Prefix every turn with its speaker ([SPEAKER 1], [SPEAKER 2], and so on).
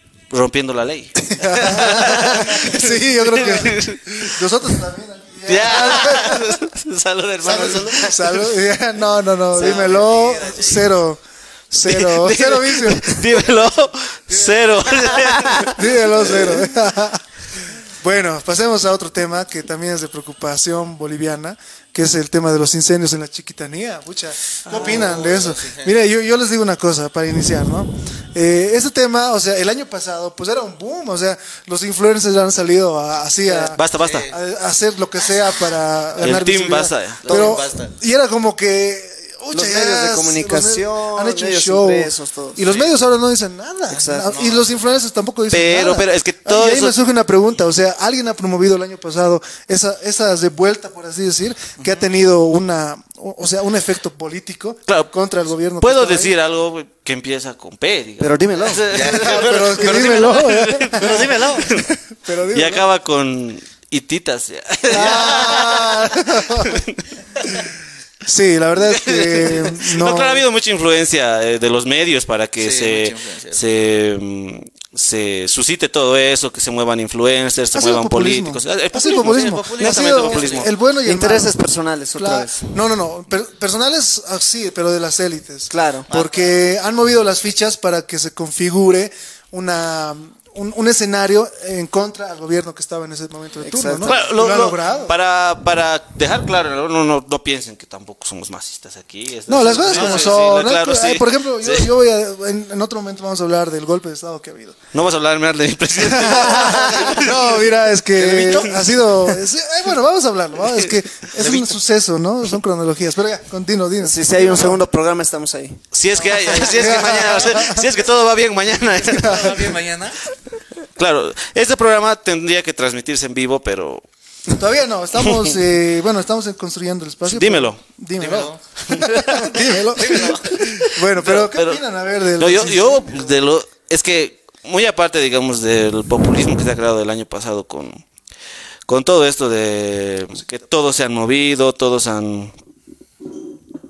[SPEAKER 1] rompiendo la ley?
[SPEAKER 2] sí, yo creo que nosotros también.
[SPEAKER 1] ya. Salud, hermano.
[SPEAKER 2] Salud, salud. Ya, No, no, no, dímelo. Cero. Cero.
[SPEAKER 1] Dí-
[SPEAKER 2] Cero vicio.
[SPEAKER 1] Dímelo. Cero.
[SPEAKER 2] Dímelo, cero. Bueno, pasemos a otro tema que también es de preocupación boliviana, que es el tema de los incendios en la chiquitanía. Pucha, ¿qué opinan de eso? Mire, yo, yo les digo una cosa para iniciar, ¿no? Eh, este tema, o sea, el año pasado, pues era un boom, o sea, los influencers han salido a- así a,
[SPEAKER 1] Basta, basta.
[SPEAKER 2] a- a hacer lo que sea para ganar
[SPEAKER 1] team
[SPEAKER 2] visibilidad.
[SPEAKER 1] basta, eh. El
[SPEAKER 2] Pero,
[SPEAKER 3] team basta.
[SPEAKER 2] y era como que ucha,
[SPEAKER 4] Los
[SPEAKER 2] ya
[SPEAKER 4] medios de
[SPEAKER 2] los
[SPEAKER 4] comunicación,
[SPEAKER 2] han hecho un
[SPEAKER 4] medios
[SPEAKER 2] show
[SPEAKER 4] impresos, todos.
[SPEAKER 2] y los medios ahora no dicen nada
[SPEAKER 4] Exacto.
[SPEAKER 2] y los influencers tampoco dicen
[SPEAKER 1] Pero,
[SPEAKER 2] nada
[SPEAKER 1] pero, es que
[SPEAKER 2] Ah, y
[SPEAKER 1] todo
[SPEAKER 2] ahí
[SPEAKER 1] eso-
[SPEAKER 2] me surge una pregunta o sea alguien ha promovido el año pasado esa esa revuelta por así decir que ha tenido una o o sea un efecto político
[SPEAKER 1] Claro.
[SPEAKER 2] contra el gobierno que
[SPEAKER 1] Puedo
[SPEAKER 2] estaba ahí?
[SPEAKER 1] decir algo que empieza con P, digamos.
[SPEAKER 4] Pero dímelo.
[SPEAKER 2] Ah, pero, es que dímelo, ¿eh?
[SPEAKER 1] Pero dímelo.
[SPEAKER 2] Pero
[SPEAKER 1] Y
[SPEAKER 2] dímelo.
[SPEAKER 1] acaba con ititas. ya.
[SPEAKER 2] Ah. sí la verdad es que
[SPEAKER 1] No,
[SPEAKER 2] no,
[SPEAKER 1] claro, ha habido mucha influencia eh, de los medios para que
[SPEAKER 3] Sí, mucha
[SPEAKER 1] se,
[SPEAKER 3] influencia.
[SPEAKER 1] se, mm, se suscite todo eso, que se muevan influencers, se
[SPEAKER 2] Ha sido
[SPEAKER 1] muevan
[SPEAKER 2] populismo.
[SPEAKER 1] políticos.
[SPEAKER 2] Ha
[SPEAKER 1] El
[SPEAKER 2] sido populismo.
[SPEAKER 1] sí, el
[SPEAKER 2] Ha sido
[SPEAKER 1] Exactamente, populismo.
[SPEAKER 2] El bueno y el
[SPEAKER 4] Intereses
[SPEAKER 2] malo.
[SPEAKER 4] personales, otra
[SPEAKER 2] Cla-
[SPEAKER 4] vez.
[SPEAKER 2] No, no, no. per- personales ah, sí, pero de las élites.
[SPEAKER 4] Claro.
[SPEAKER 2] Porque han movido las fichas para que se configure una un, un escenario en contra al gobierno que estaba en ese momento de turno,
[SPEAKER 4] Exacto.
[SPEAKER 2] ¿no?
[SPEAKER 1] Claro,
[SPEAKER 2] Y
[SPEAKER 1] lo-
[SPEAKER 2] lo ha
[SPEAKER 1] lo-
[SPEAKER 2] logrado.
[SPEAKER 1] Para, para dejar claro, no, no, no, no piensen que tampoco somos masistas aquí. es-
[SPEAKER 2] No, las cosas
[SPEAKER 1] sí,
[SPEAKER 2] como
[SPEAKER 1] sí,
[SPEAKER 2] son.
[SPEAKER 1] sí,
[SPEAKER 2] ¿no?
[SPEAKER 1] claro, sí.
[SPEAKER 2] Ay, Por ejemplo, yo,
[SPEAKER 1] Sí.
[SPEAKER 2] yo voy a- en, en otro momento vamos a hablar del golpe de Estado que ha habido.
[SPEAKER 1] No vas a hablar mal de mi presidente.
[SPEAKER 2] no, mira, es que ha sido... es- eh, bueno, vamos a hablarlo. ¿no? Es que es un suceso, ¿no? Son cronologías. Pero ya, continuo, dino.
[SPEAKER 4] Si, si hay un segundo programa, estamos ahí.
[SPEAKER 1] Si es que hay- si es que mañana, si es que todo va bien mañana.
[SPEAKER 3] ¿Todo va bien mañana?
[SPEAKER 1] Claro, este programa tendría que transmitirse en vivo, pero
[SPEAKER 2] Todavía no, estamos, eh, bueno, estamos en- construyendo el espacio.
[SPEAKER 1] Dímelo.
[SPEAKER 2] Dímelo. Dímelo. Bueno, pero, ¿qué
[SPEAKER 1] pero-
[SPEAKER 2] opinan? A ver, de
[SPEAKER 1] No, yo,
[SPEAKER 2] los-
[SPEAKER 1] yo de lo es que muy aparte digamos del populismo que se ha creado el año pasado con con todo esto de que todos se han movido, todos han